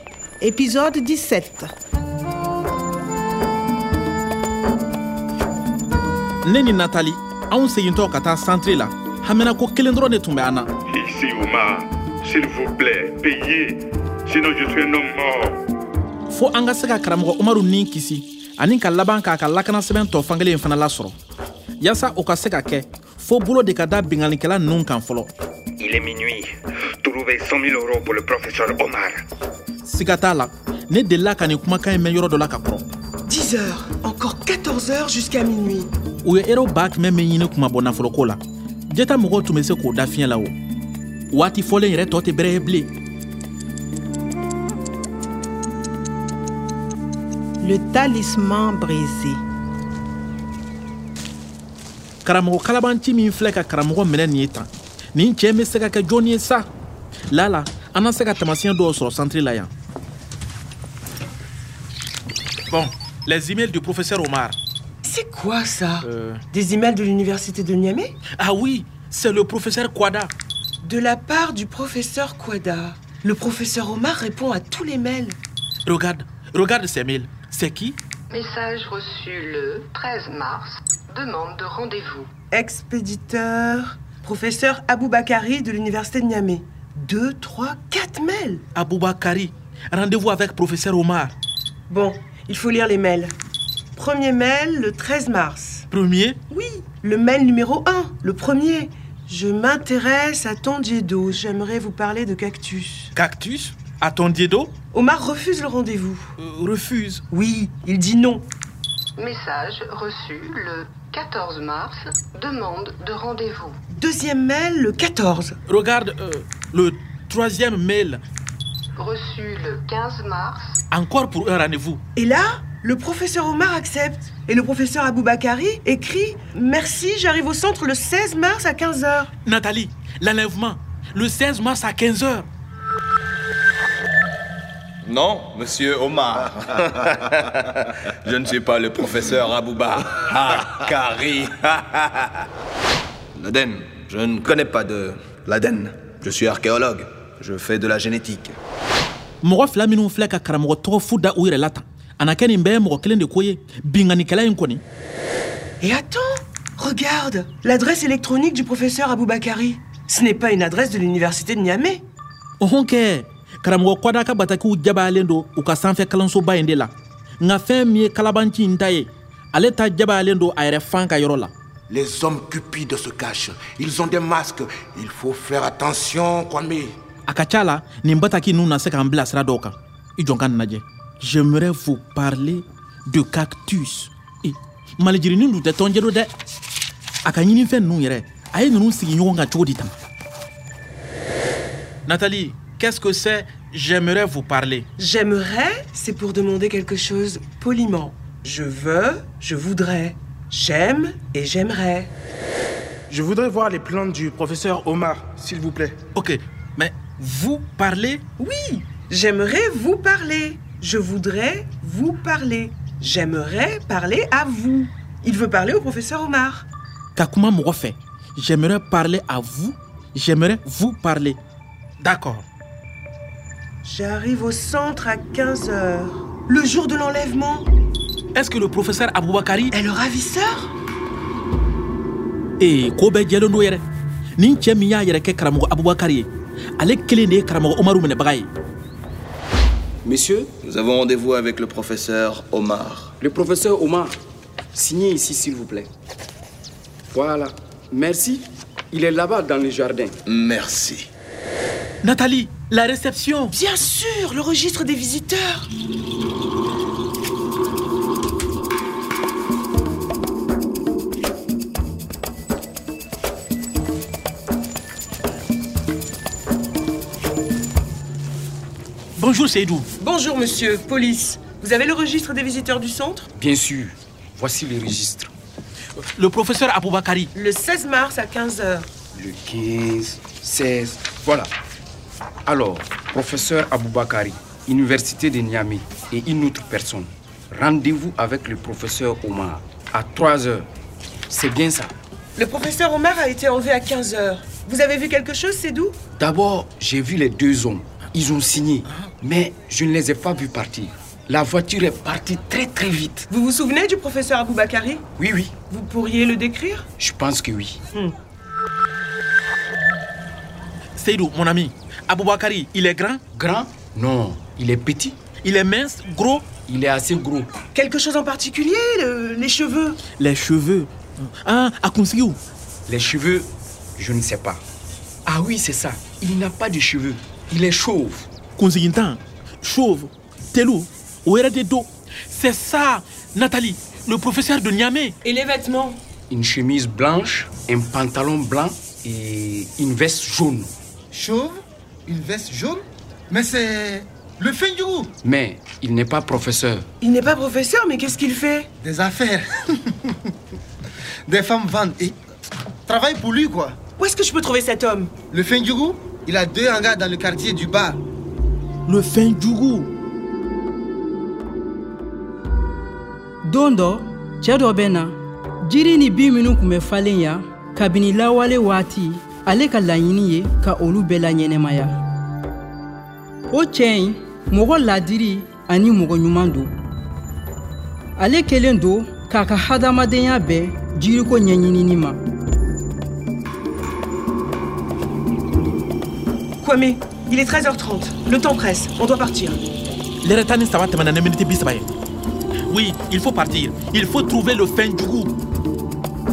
épisode 17. ne ni natali anw segintɔ ka taa santiri la hamina ko kelen dɔrɔn de tun bɛ an na Ici Omar, s'il vous plaît, payez, sinon je suis un homme mort. fo an ka se ka karamɔgɔ umaru ni kisi ani ka laban k'a ka lakanasɛbɛn tɔ fankelen in fana lasɔrɔ yaasa o ka se ka kɛ fo bolo de ka da binganikɛla ninnu kan fɔlɔ Il est minuit. Trouvez 100 000 euros pour le professeur Omar. siga t'a la ne delila ka nin kumakan in mɛn yɔrɔ dɔ la ka kɔrɔ 10 heures, encore 14 heures jusqu'à minuit. u ye erew b'a kɛmɛ min ɲini kuma bɔ nafoloko la jɛta mɔgɔw tun be se k'o da fiɲɛ la o waati fɔlen yɛrɛ tɔ tɛ bɛrɛ ye bilen Le talisman brisé. karamɔgɔ kalabanci min filɛ ka karamɔgɔ minɛ nin ye tan nin cɛɛ be se ka kɛ jɔnni ye sa lala an na se ka tamasiɲɛ dɔw sɔrɔ santiri la yan bon les emails du professeur omar Euh, C'est quoi ça Des emails de l'université de Niamey ah oui c'est le professeur kwada De la part du professeur Kwada. Le professeur Omar répond à tous les mails. regarde regarde ces mails c'est qui Message reçu le 13 mars. Demande de rendez-vous. Expéditeur, professeur Aboubakari de l'université de Niamey. Deux, trois, quatre mails. aboubakari rendez-vous avec professeur omar Bon, il faut lire les mails. Premier mail le 13 mars. premier Oui, le mail numéro 1, le premier. Je m'intéresse à Tondiedo, j'aimerais vous parler de cactus. Cactus Attendiez d'eau Omar refuse le rendez-vous. Refuse. Oui, il dit non. Message reçu le 14 mars. Demande de rendez-vous. Deuxième mail le 14. Regarde euh, le troisième mail, Reçu le 15 mars. encore pour un rendez-vous. Et là, le professeur Omar accepte. Et le professeur Aboubakari écrit Merci, j'arrive au centre le 16 mars à 15h. Nathalie, l'enlèvement, le 16 mars à 15h. Non, monsieur Omar. Je ne suis pas le professeur Abouba. Ah, Kari. L'Aden. Je ne connais pas de l'Aden. Je suis archéologue. Je fais de la génétique. mɔgɔ fila minw filɛ ka karamɔgɔ tɔgɔ fu da u yɛrɛ la tan a na kɛ nin bɛɛ ye mɔgɔ kelen de ko ye binganikɛla in kɔni Et attends, regarde l'adresse électronique du professeur Aboubakari. Ce n'est pas une adresse de l'université de Niamey. ɔhɔn kɛ karamɔgɔ kwada ka batakiw jabayalen don u ka sanfɛ kalansoba in de la nka fɛn min ye kalabanci in ta ye ale ta jabayalen don a yɛrɛ fan ka yɔrɔ la Les hommes cupides se cachent. Ils ont des masques. Il faut faire attention, Kwame. a ka ca la nin bataki ninnu na se k'an bilasira dɔw kan i jɔn ka nin lajɛ j'aimerais vous parler de cactus Eh, malijirinin dun tɛ tɔnjɛ do dɛ a ka ɲinifɛn ninnu yɛrɛ a ye ninnu sigi ɲɔgɔn kan cogo di tan nathalie qu'est ce que c'est j'aimerais vous parler J'aimerais, c'est pour demander quelque chose poliment. Je veux, je voudrais. J'aime et j'aimerais. Je voudrais voir les plantes du professeur Omar, s'il vous plaît. ok mais vous parlez Oui, j'aimerais vous parler. Je voudrais vous parler. J'aimerais parler à vous. Il veut parler au professeur Omar. ka kuma mɔgɔ fɛ j'aimerais parler à vous j'aimerais vous parler d'accord J'arrive au centre à 15h. Le jour de l'enlèvement. est ce que le professeur aboubakari Et le ravisseur ee ko bɛɛ jɛlen do yɛrɛ nin cɛ min y'a yɛrɛ kɛ karamɔgɔ abubakari ye ale kelen de ye karamɔgɔ umaru minɛbaga ye Messieurs, Nous avons rendez-vous avec le professeur Omar. le professeur Omar, signez ici s'il vous plaît. Voilà. Merci. Il est là-bas dans le jardin. Merci. nathalie la réception Bien sûr, le registre des visiteurs. bonjour seydou Bonjour monsieur, police. Vous avez le registre des visiteurs du centre Bien sûr. Voici le registre. le professeur abubakari Le 16 mars à 15h. Le 15, 16. Voilà. Alors, professeur Aboubakari, Université de Niamey et une autre personne. Rendez-vous avec le professeur Omar à 3 heures. C'est bien ça. Le professeur Omar a été enlevé à 15h. Vous avez vu quelque chose, Sédou D'abord, j'ai vu les deux hommes. Ils ont signé, mais je ne les ai pas vus partir. La voiture est partie très très vite. Vous vous souvenez du professeur Aboubakari Oui, oui, Vous pourriez le décrire je pense que oui. Seydou, mon ami, Aboubakari, il est grand, Grand Non, il est petit. il est mince, gros, Il est assez gros. Quelque chose en particulier le- Les cheveux les cheveux. Ah, a conseguiu. Les cheveux, je ne sais pas. Ah oui, c'est ça. Il n'a pas de cheveux. Il est chauve. Conseguiu então. Chauve, Telou, Ouera de dos. C'est ça, Nathalie, le professeur de Niamey. Et les vêtements Une chemise blanche, un pantalon blanc et une veste jaune. Chauve, une veste jaune, mais c'est le fin du goût Mais il n'est pas professeur. Il n'est pas professeur, mais qu'est-ce qu'il fait des affaires. des femmes vendent et travaillent pour lui, quoi. Où est-ce que je peux trouver cet homme Le fin du goût, il a deux hangars dans le quartier du bar. Le fin du goût. don dɔ cɛɛ dɔ bɛ na jiri ni bin minw kun bɛ falen ya kabini lawale waati ale ka laɲini ye ka olu bɛɛ laɲɛnɛmaya o cɛɛ ɲi mɔgɔ ladiri ani mɔgɔ ɲuman don ale kelen don k'a ka hadamadenya bɛɛ jiriko ɲɛɲinini ma Kwame, il est 13h30. Le temps presse, on doit partir. L'heure est à nous, ça va te mener à une minute et dix, ça va y est. Oui, il faut partir. Il faut trouver le fin du goût.